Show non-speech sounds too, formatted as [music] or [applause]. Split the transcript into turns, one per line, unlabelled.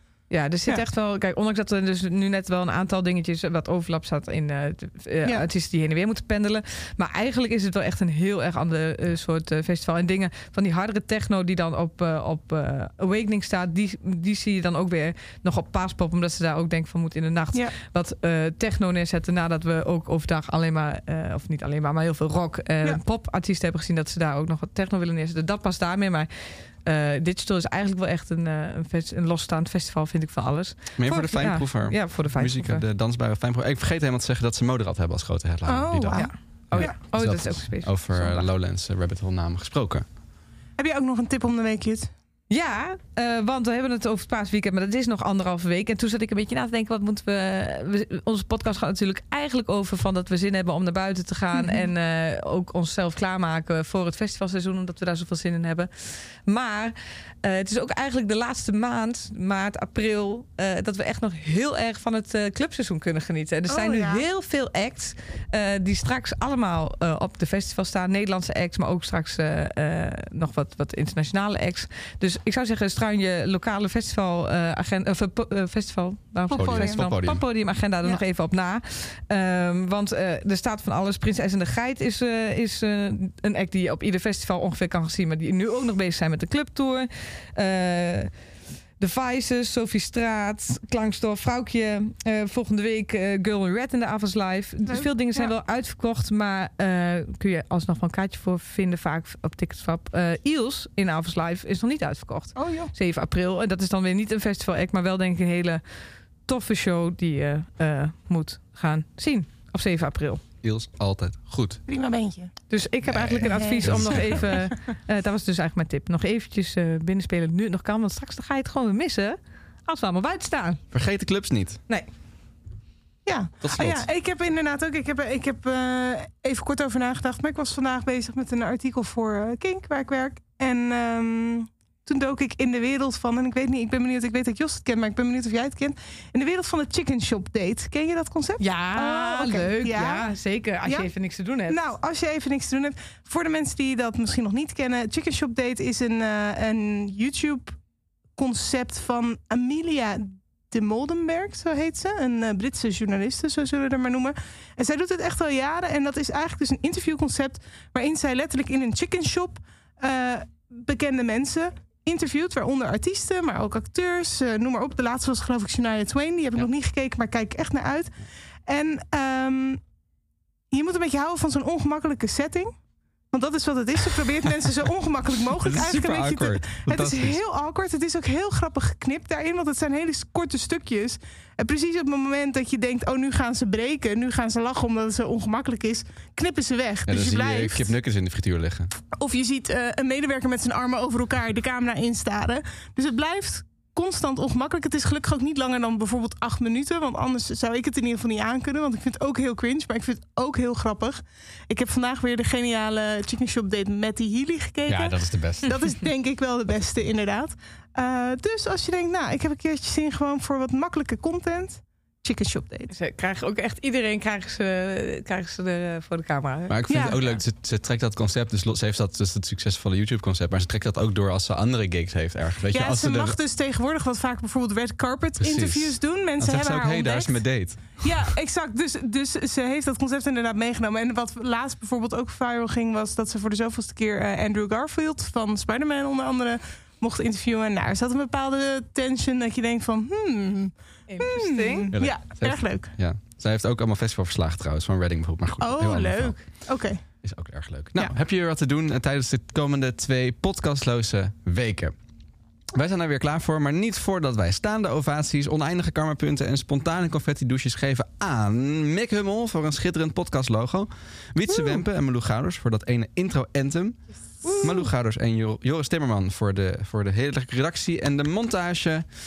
Ja, er zit
Ja.
echt wel. Kijk, ondanks dat er dus nu net wel een aantal dingetjes wat overlap staat in eh,
Ja.
artiesten die heen en weer moeten pendelen. Maar eigenlijk is het wel echt een heel erg ander eh, soort festival. En dingen van die hardere techno die dan op, op Awakening staat, die, die zie je dan ook weer nog op Paaspop. Omdat ze daar ook denken van moet in de nacht
Ja.
wat techno neerzetten. Nadat we ook overdag alleen maar, of niet alleen maar, maar heel veel rock en popartiesten hebben gezien dat ze daar ook nog wat techno willen neerzetten. Dat past daarmee. Maar eh, Digital is eigenlijk wel echt een, eh, een, fest- een losstaand festival, vind ik van alles.
Meer voor,
Voor-
de fijnproever.
Ja, voor de
Muziek,
fijnproever.
de dansbare fijnproever. Ik vergeet helemaal te zeggen dat ze Moderat hebben als grote headliner.
Oh,
die dag.
Ja. Oh ja,
Ja.
oh,
Dus
dat is ook specifiek.
Over eh,
Zondag.
Lowlands Rabbit Hole namen gesproken.
heb je ook nog een tip om de week, Jut?
Ja, eh, want we hebben het over het paasweekend, maar dat is nog anderhalve week. En toen zat ik een beetje na te denken, wat moeten we... we- onze podcast gaat natuurlijk eigenlijk over van dat we zin hebben om naar buiten te gaan.
Mhm.
En eh, ook onszelf klaarmaken voor het festivalseizoen, omdat we daar zoveel zin in hebben. Maar eh, het is ook eigenlijk de laatste maand, maart, april, dat we echt nog heel erg van het clubseizoen kunnen genieten. En er
Oh,
zijn nu
ja.
heel veel acts die straks allemaal op de festival staan. Nederlandse acts, maar ook straks nog wat, wat internationale acts. Dus ik zou zeggen, struin je lokale festival, eh, agenda, of, eh, festival,
Poppodium.
festival?
Poppodium.
Poppodium-agenda er
Ja.
nog even op na. Ehm, want eh, er staat van alles. Prinses en de Geit is, eh, is eh, een act die je op ieder festival ongeveer kan zien. Maar die nu ook nog bezig zijn met de clubtour. De Vices, Sophie Straat, Klankstof, Vrouwtje. eh, volgende week eh, Girl in Red in de Avonds Live. Dus veel dingen zijn
ja.
wel uitverkocht. Maar eh, kun je alsnog wel een kaartje voor vinden. Vaak op Ticketswap. Iels in Avonds Live is nog niet uitverkocht.
Oh joh.
7 april. En dat is dan weer niet een festival act, maar wel denk ik een hele toffe show die je moet gaan zien op 7 april.
Iels, altijd goed.
Prima beentje.
Dus ik heb eigenlijk een advies om nog [laughs] even, eh, dat was dus eigenlijk mijn tip, nog eventjes eh binnenspelen nu het nog kan, want straks dan ga je het gewoon weer missen als we allemaal buiten staan.
Vergeet de clubs niet.
Ja.
Tot
Oh
slot.
ja, ik heb inderdaad ook. Ik heb, ik heb eh, even kort over nagedacht. Maar ik was vandaag bezig met een artikel voor eh, Kink, waar ik werk. En ehm, toen dook ik in de wereld van. En ik weet niet, ik ben benieuwd. Ik weet dat Jos het kent, maar ik ben benieuwd of jij het kent. In de wereld van de chicken shop date. Ken je dat concept?
Ja,
Oh,
leuk.
Ja.
Ja. zeker. Als
Ja.
je even niks te doen hebt.
Nou, als je even niks te doen hebt. Voor de mensen die dat misschien nog niet kennen. Chicken Shop Date is een, eh, een YouTube-concept van Amelia de Moldenberg, zo heet ze. Een eh, Britse journaliste, zo zullen we haar maar noemen. En zij doet het echt al jaren. En dat is eigenlijk dus een interviewconcept... waarin zij letterlijk in een chicken shop... eh, bekende mensen interviewt, waaronder artiesten, maar ook acteurs. eh, noem maar op. De laatste was geloof ik Shania Twain. Die heb ik
Ja.
nog niet gekeken, maar kijk echt naar uit. En ehm, je moet een beetje houden van zo'n ongemakkelijke setting. Want dat is wat het is. Ze probeert mensen zo ongemakkelijk [laughs] mogelijk eigenlijk een beetje te,
awkward.
het is heel awkward. Het is ook heel grappig geknipt daarin. Want het zijn hele korte stukjes. En precies op het moment dat je denkt... oh, nu gaan ze breken. Nu gaan ze lachen omdat het zo ongemakkelijk is. Knippen ze weg.
Ja,
dus je
zie je
blijft...
Kip Nukkers in de frituur liggen.
Of je ziet eh, een medewerker met zijn armen over elkaar de camera instaren. Dus het blijft constant ongemakkelijk. Het is gelukkig ook niet langer dan bijvoorbeeld acht minuten. Want anders zou ik het in ieder geval niet aankunnen. Want ik vind het ook heel cringe. Maar ik vind het ook heel grappig. Ik heb vandaag weer de geniale chicken shop date met die Healy gekeken.
Ja, dat is de beste.
Dat is denk ik wel de beste, inderdaad. Eh, dus als je denkt, nou, ik heb een keertje zin gewoon voor wat makkelijke content. Chicken shop deed.
Ze krijgen ook echt iedereen krijgen ze, krijgen ze er eh, voor de camera. hè?
Maar ik vind
Ja.
het ook leuk, ze, ze trekt dat concept, dus ze heeft dat, dus het succesvolle YouTube-concept, maar ze trekt dat ook door als ze andere gigs heeft ergens. Weet je,
Ja,
als
ze
er-
mag dus tegenwoordig wat vaak bijvoorbeeld red carpet
Precies.
interviews doen. Mensen
zegt ze
hebben
ook,
haar
hey, daar is mijn date.
Ja, exact. Dus, dus ze heeft dat concept inderdaad meegenomen. En wat laatst bijvoorbeeld ook viral ging... was dat ze voor de zoveelste keer eh, Andrew Garfield van Spider-Man onder andere mocht interviewen. En daar zat een bepaalde tension dat je denkt van... Hmm,
Interesting.
hmm.
Ja,
Ja,
ze heeft-
erg leuk.
Ja. Zij heeft ook allemaal festivalverslagen trouwens, van Reading bijvoorbeeld. Maar goed, heel
Oh, leuk. Oké.
Is ook erg leuk. Nou,
Ja.
heb je weer wat te doen eh, tijdens de komende twee podcastloze weken? Wij zijn er weer klaar voor, maar niet voordat wij staande ovaties, oneindige karmapunten en spontane confetti-douches geven aan Mick Hummel voor een schitterend podcastlogo. Wietse Wempe en Malou Gouders voor dat ene intro-anthem. Malou Gouders en Jo- Joris Timmerman voor de, voor de hele redactie en de montage.